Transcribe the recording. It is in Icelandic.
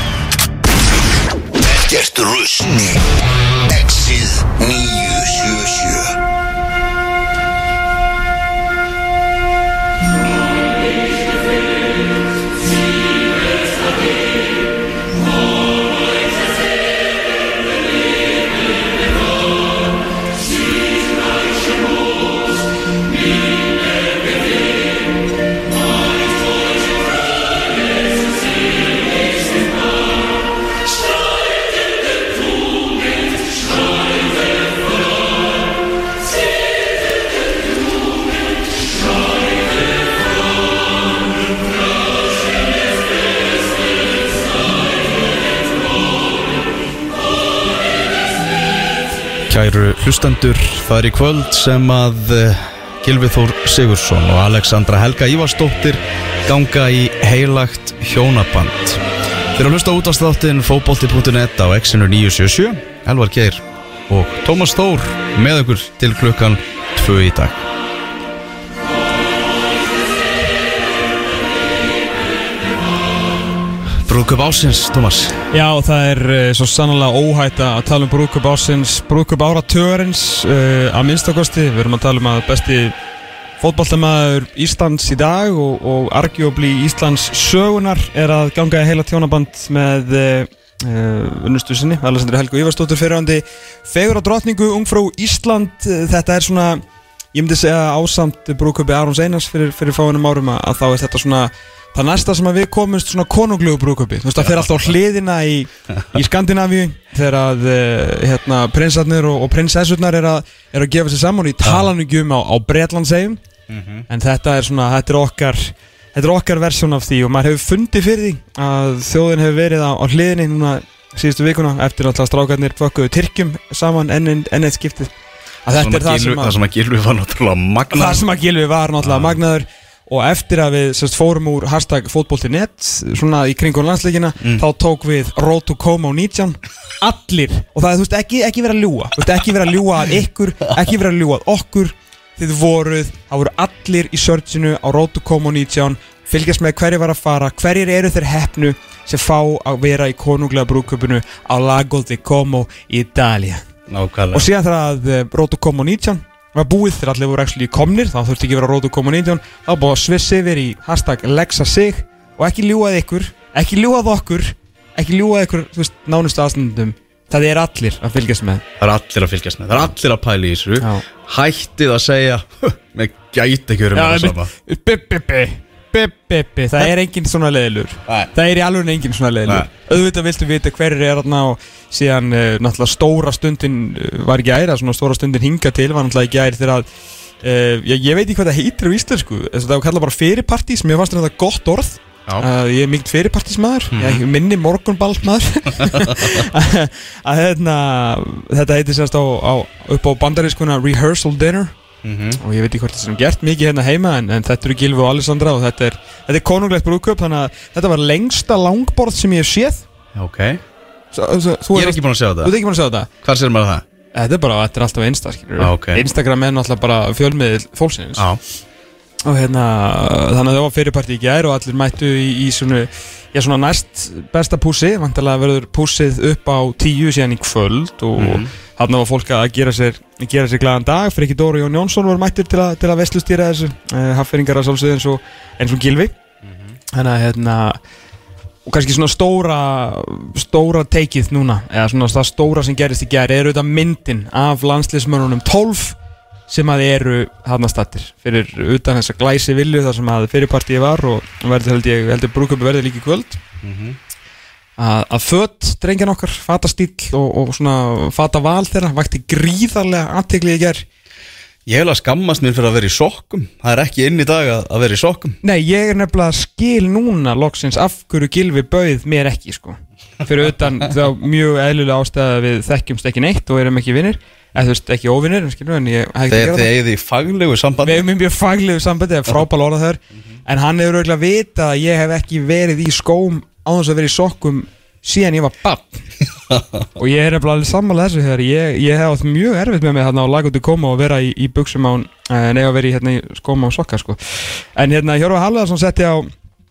Ekkert rusl Exið 977 Kæru hlustendur, það er í kvöld sem að uh, Gilvi Þór Sigursson og Alexandra Helga Ívarsdóttir ganga í heilagt hjónaband. Þeir að hlusta út á státtin fókbólti.net á exinu 977, Elvar Geir og Tómas Þór með okkur til klukkan 2 í dag. Brúkup ásins, Tómas. Já, það er uh, svo sannlega óhætt að tala um brúkup ásins, brúkup áratugurins uh, að minnstakosti. Við erum að tala um að besti fótballtamaður Íslands í dag og, og argjóbli Íslands sögunar er að ganga í heila tjónaband með uh, unnustu sinni, Alessandri Helgu Ívarsdóttur fyrirhandi fegur á drotningu, ungfrú Ísland. Þetta er svona, ég myndi segja ásamt brúkupi Arons Einars fyrir, fyrir fáinum árum að, þá er þetta svona Það næsta sem við komumst svona konunglugu brúköpi Þú veist það fer alltaf hliðina í, í Skandinavíu Þegar að uh, hérna, prinsarnir og, og prinsessurnar er er að gefa sér saman í talanugum á, á Bretlandsegjum En þetta er svona, þetta er okkar Þetta er okkar versjón af því og maður hefur fundið fyrir því að þjóðin hefur verið á, á hliðinni núna síðustu vikuna eftir alltaf strákarnir fökkuðu Tyrkjum saman enn enn eitt skiptið að þetta er það sem það sem að Gilvi var náttúrulega magna það sem að Gilvi var náttúrulega magnaður og eftir að við sérst, fórum úr hashtag fótbolti.net svona í kringun landsleikina þá tók við Road to Como 19 allir, og það er þú veist ekki, ekki vera að ljúa veist ekki vera að ljúa að ykkur ekki vera að ljúa að okkur. Þið voruð, það voru allir í searchinu á Road to Como 19 fylgjast með hverju var að fara, hverjir eru þeir heppnu sem fá að vera í konunglega brúköpunu á Lago di Como í Italia Nákvæmlega. Og síðan þegar að eh, Road to Como 19 var búið þegar allir voru actually komnir þá þurfti ekki að vera Road to Como 19 þá var búið að sviss yfir í hashtag lexa sig og ekki ljúað ykkur ekki ljúað okkur ekki ljúað ykkur, þú veist, nánustu aðstundum það er allir að fylgjast með. Það er allir að fylgjast með, það er allir að pæla í þessu. Já. Hættið að segja Mér gæti ekki verið með það sama. Bibbibi bibbibi, það er enginn svona leðilur Nei. það er í alveg enginn svona leðilur auðvitað viltu vita hverjir er þarna og síðan uh, náttúrulega stóra stundin uh, var ekki æra, svona stóra stundin hinga til var náttúrulega ekki æri þegar að uh, ég, ég veit ekki hvað það heitir á íslensku. Það var kallað bara fyrirpartís, mér fannst þetta gott orð. Uh, ég er mikið fyrirpartísmaður. Mm ég minni morgunballmaður að hérna þetta heitir sérst á, á, upp á bandarískuna rehearsal dinner Mhm. og ég veit ekki hvort það sem gert mikið hérna heima en, en þetta eru Gilvi og Alessandra og þetta er, þetta er konunglegt brúðköp þannig að þetta var lengsta langborð sem ég hef séð Ok Svo, svo, þú Ég er ekki búin að sjá Þú það ert ekki búin að sjá þetta? Hvað sér maður það? Þetta er bara, þetta er alltaf einsta skilur Ah, ok. Instagram er náttúrulega bara fjölmiðil fólksins Já og hérna, þannig að það var fyrirparti í gær og allir mættu í, í svona, já, svona næst besta pússi. Vantarlega verður pússið upp á tíu síðan í kvöld og mm þarna var fólk að gera sér, gera sér glæðan dag. Fyrir ekki Dóri Jón Jónsson var mættur til, til að vestlustýra þessu uh, hafferingar að sálsögðu eins og, eins og Gilvi þannig að hérna og kannski svona stóra stóra teikið núna eða svona það stóra sem gerist í gær er auðvitað myndin af landsliðsmörunum 12 sem að eru þarna stattir fyrir utan þessa glæsi vilju þar sem að fyrirpartíi var og verður held ég heldur brúköpi verður líka í kvöld. Að, að fött drengjan okkar fata stíl og, og svona fata val þeirra vakti gríðarlega aðteglið í gær. Ég hef að skammast mér fyrir að vera í sokkum. Það er ekki inn í dag að, að vera í sokkum. Nei, ég er nefnilega skil núna loksins af hverju Gilvi bauð mér ekki sko. fyrir utan þá mjög eðlulega ástæða að við þekkjumst ekki neitt og erum ekki vinnir eða þú veist ekki óvinnir en ég Þegar gera þið eigið í faglegu sambandi. Við hefum mjög faglegu sambandi, það er frábæl orða þar En hann hefur auðvitað vita að ég hef ekki verið í skóm á þess að vera í sokkum síðan ég var bann og ég er alveg sammála þessu þegar ég, ég hef átt mjög erfitt með mig hérna á lagundi koma og vera í, í buksum án en eiga að vera í hérna í skóma og sokka sko. en hérna Hjörfa Halvarsson setti á